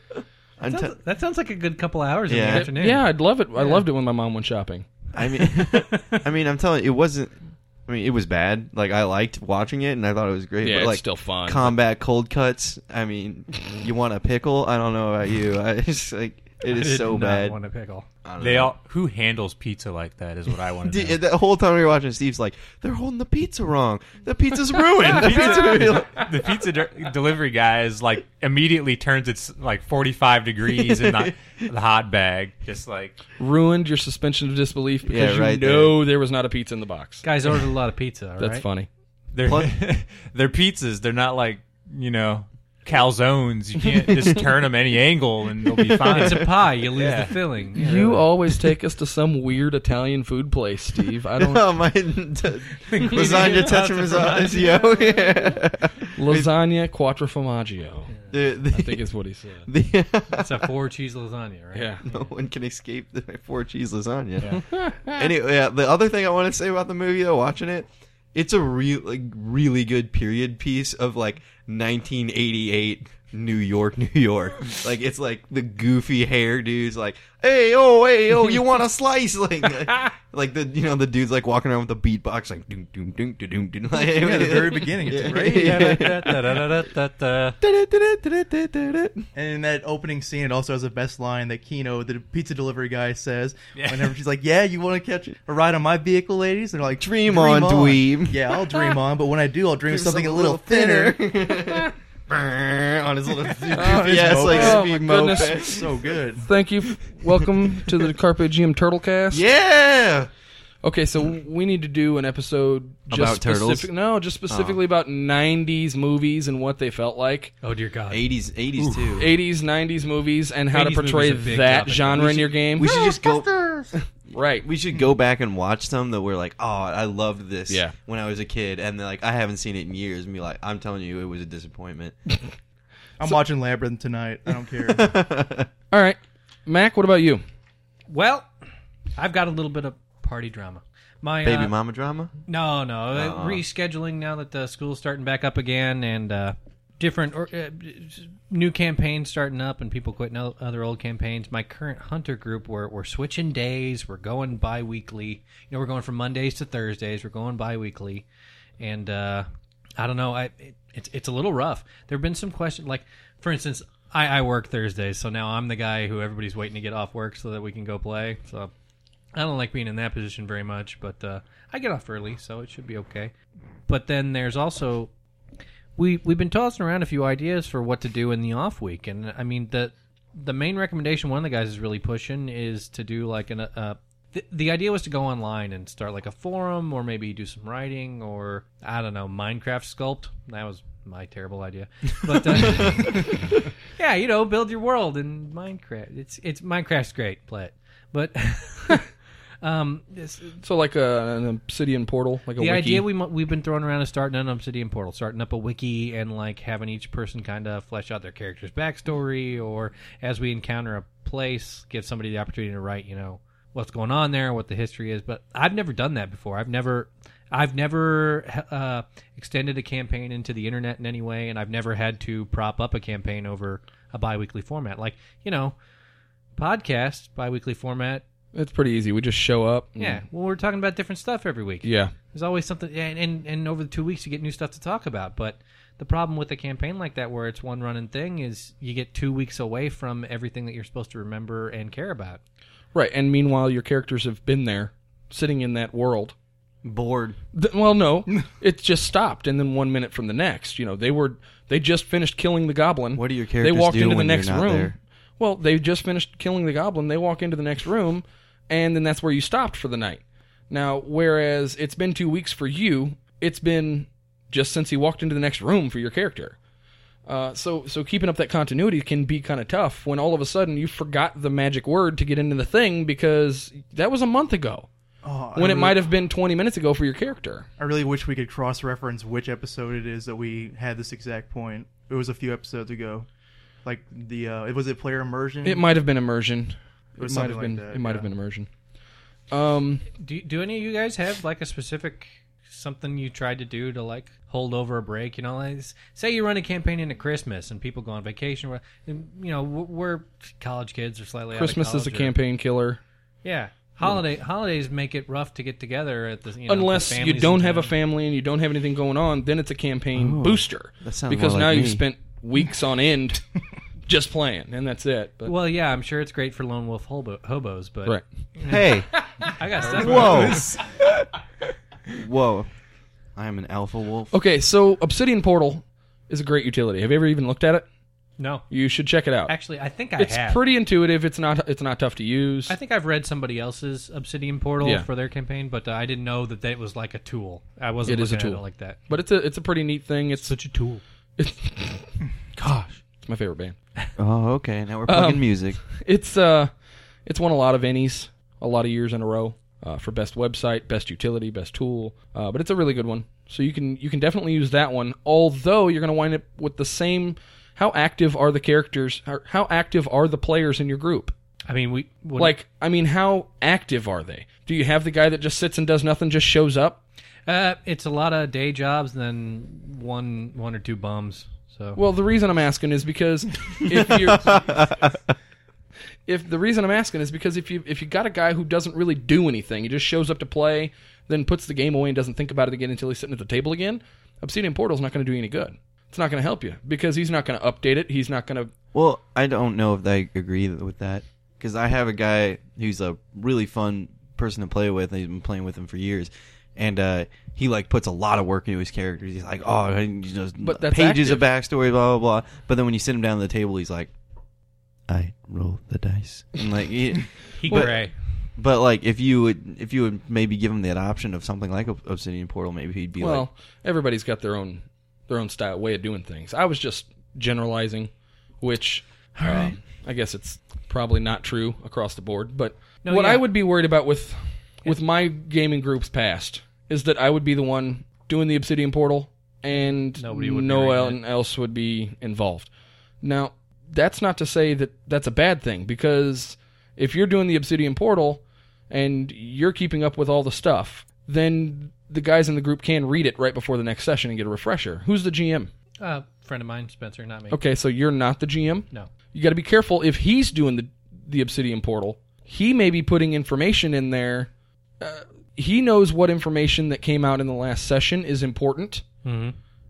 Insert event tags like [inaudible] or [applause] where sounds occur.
I'm [laughs] t- Sounds- that sounds like a good couple hours in Yeah. the afternoon. Yeah, [laughs] I'd love it. I loved it when my mom went shopping. I mean, [laughs] I mean, I'm telling you, it wasn't. I mean, it was bad. Like I liked watching it, and I thought it was great. Yeah, but, it's like, still fun. Combat cold cuts. I mean, you want a pickle? I don't know about you. I [laughs] just like it I is did so not bad. Want a pickle? I don't They know. all who handles pizza like that is what I [laughs] want to D- know. the whole time we were watching, Steve's like, "They're holding the pizza wrong. The [laughs] [laughs] pizza's ruined. The pizza." the pizza de- delivery guy is like immediately turns its like 45 degrees in the, the hot bag just like Ruined your suspension of disbelief because Yeah, you right know there. was not a pizza in the box. Guys ordered a lot of pizza. all That's right? funny. they're Pl- [laughs] they're pizzas they're not like you know calzones you can't just turn them any angle and they'll be fine It's a pie. You lose Yeah. the filling. You [laughs] always take us to some weird Italian food place, Steve. I [laughs] don't Oh my! t- [laughs] lasagna [laughs] tetramazzio. Yeah. lasagna quattro formaggio. The, the, I think is what he [laughs] said. the, [laughs] It's a four cheese lasagna, [laughs] right? Yeah. no one can escape the four cheese lasagna. [laughs] anyway, yeah, the other thing I want to say about the movie though, watching it, it's a real like really good period piece of like 1988 New York, [laughs] New York. like it's like the goofy hair dudes like, hey oh hey oh, [laughs] you want a slice? [laughs] Like, like, like the you know the dudes like walking around with the beatbox like doom doom doom doom doom. doom. Like, Yeah, [laughs] the very beginning, it's great. Da-da-da-da-da-da-da. And in that opening scene, it also has the best line that Kino, the pizza delivery guy, says Yeah. whenever she's like, "Yeah, you want to catch a ride on my vehicle, ladies?" They're like, Dream on, dweeb." Yeah, I'll dream on, but when I do, I'll dream of something a little thinner." on his little his GPS like moped. Oh, my speed moped. goodness. so good. Thank you. Welcome to the Carpe Diem Turtlecast. Yeah. Okay, so we need to do an episode just About specific- turtles? No, just Oh. specifically about '90s movies and what they felt like. Oh dear God! 80s 80s too. '80s, '90s movies, and how to 80s movies portray are a big that topic. genre We in should- your game. We should just go right. we should go back and watch some that we're like, "Oh, I loved this Yeah. when I was a kid." And then like I haven't seen it in years and be like, "I'm telling you, it was a disappointment." I'm watching Labyrinth tonight. I don't care. All right, Mac. What about you? Well, I've got a little bit of party drama. My Baby uh, mama drama? No, no. uh, Rescheduling now that the school's starting back up again and uh, different or, uh, new campaigns starting up and people quitting o- other old campaigns. My current hunter group, we're, we're switching days. We're going bi weekly. You know, we're going from Mondays to Thursdays. We're going bi weekly. And uh, I don't know. I it, it's, it's a little rough. There have been some questions. Like, for instance, I, I work Thursdays, so now I'm the guy who everybody's waiting to get off work so that we can go play. So I don't like being in that position very much, but uh, I get off early, so it should be okay. But then there's also we we've been tossing around a few ideas for what to do in the off week, and I mean the the main recommendation one of the guys is really pushing is to do like an uh, th- the idea was to go online and start like a forum or maybe do some writing or I don't know Minecraft sculpt. That was my terrible idea, but. Uh, yeah, you know, build your world in Minecraft. It's it's Minecraft's great, play it. But [laughs] um, this, So like a, an obsidian portal, like a the wiki. idea we mu- we've been throwing around is starting an Obsidian portal, starting up a wiki, and like having each person kind of flesh out their character's backstory, or as we encounter a place, give somebody the opportunity to write, you know, what's going on there, what the history is. But I've never done that before. I've never, I've never uh, extended a campaign into the internet in any way, and I've never had to prop up a campaign over a biweekly format, like you know, podcast biweekly format. it's pretty easy. We just show up. and- Yeah, well, we're talking about different stuff every week. Yeah. There's always something, and, and and over the two weeks you get new stuff to talk about. But the problem with a campaign like that, where it's one running thing, is you get two weeks away from everything that you're supposed to remember and care about. Right. And meanwhile, your characters have been there, sitting in that world. Bored. Th- well, no, [laughs] it just stopped, and then one minute from the next, you know, they were they just finished killing the goblin. What do your characters They walked do into when the you're next not room. there? Well, they just finished killing the goblin. They walk into the next room, and then that's where you stopped for the night. Now, whereas it's been two weeks for you, it's been just since he walked into the next room for your character. Uh, so, so keeping up that continuity can be kind of tough when all of a sudden you forgot the magic word to get into the thing because that was a month ago Oh, I when it really- might have been 20 minutes ago for your character. I really wish we could cross-reference which episode it is that we had this exact point. It was a few episodes ago. Like the uh, it was it player immersion. It might have been immersion. might Or have something like been. that, it might yeah. have been immersion. Um, Do do any of you guys have like a specific something you tried to do to like hold over a break? You know, like, s- say you run a campaign into Christmas and people go on vacation. Or, and, you know, we're, we're college kids or slightly Christmas out of is a college or- campaign killer. Yeah, holiday holidays make it rough to get together at the you know, Unless the you families don't in have a town. family and you don't have anything going on, then it's a campaign booster. that sounds because more now like you've me. spent weeks on end just playing, and that's it. But Well, yeah, I'm sure it's great for lone wolf hobo- hobos, but right, [laughs] Hey. I got Whoa. stuff. Oh. Whoa. I am an alpha wolf. okay. So Obsidian Portal is a great utility. Have you ever even looked at it? No, You should check it out. actually, I think I it's have. pretty intuitive. It's not. It's not tough to use. I think I've read somebody else's Obsidian Portal Yeah. for their campaign, but uh, I didn't know that that was like a tool. I wasn't It is looking a at tool. it like that. but it's a. It's a pretty neat thing. It's Such a tool. it's, Gosh. it's my favorite band. Oh, okay. Now we're plugging music. it's uh it's won a lot of Ennies a lot of years in a row uh, for best website, best utility, best tool. Uh, but it's a really good one. So you can you can definitely use that one. Although you're going to wind up with the same. How active are the characters? How, how active are the players in your group? I mean, we when- Like, I mean, how active are they? Do you have the guy that just sits and does nothing, just shows up? uh, it's a lot of day jobs and then one one or two bums. So Well, the reason I'm asking is because if you if the reason I'm asking is because if you if you got a guy who doesn't really do anything, he just shows up to play, then puts the game away and doesn't think about it again until he's sitting at the table again, Obsidian Portal's not going to do you any good. It's not going to help you because he's not going to update it. He's not going to Well, I don't know if I agree with that because I have a guy who's a really fun person to play with. and He's been playing with him for years, and uh, he like puts a lot of work into his characters. He's like, oh, I just But that's pages of backstory, blah blah blah. But then when you sit him down at the table, he's like, I roll the dice, and like. [laughs] he- he but- gray. But like, if you would, if you would maybe give him that option of something like Ob- Obsidian Portal, maybe he'd be well, like, everybody's got their own their own style way of doing things. I was just generalizing, which um, I guess it's probably not true across the board. But No, what yeah. I would be worried about with with my gaming group's past is that I would be the one doing the Obsidian Portal, and Nobody would be no reading one else would be involved. Now, that's not to say that that's a bad thing because if you're doing the Obsidian Portal and you're keeping up with all the stuff, then the guys in the group can read it right before the next session and get a refresher. Who's the GM? Uh, friend of mine, Spencer, not me. Okay, so you're not the GM. No. You got to be careful if he's doing the the Obsidian Portal. He may be putting information in there. Uh, he knows what information that came out in the last session is important Mm-hmm.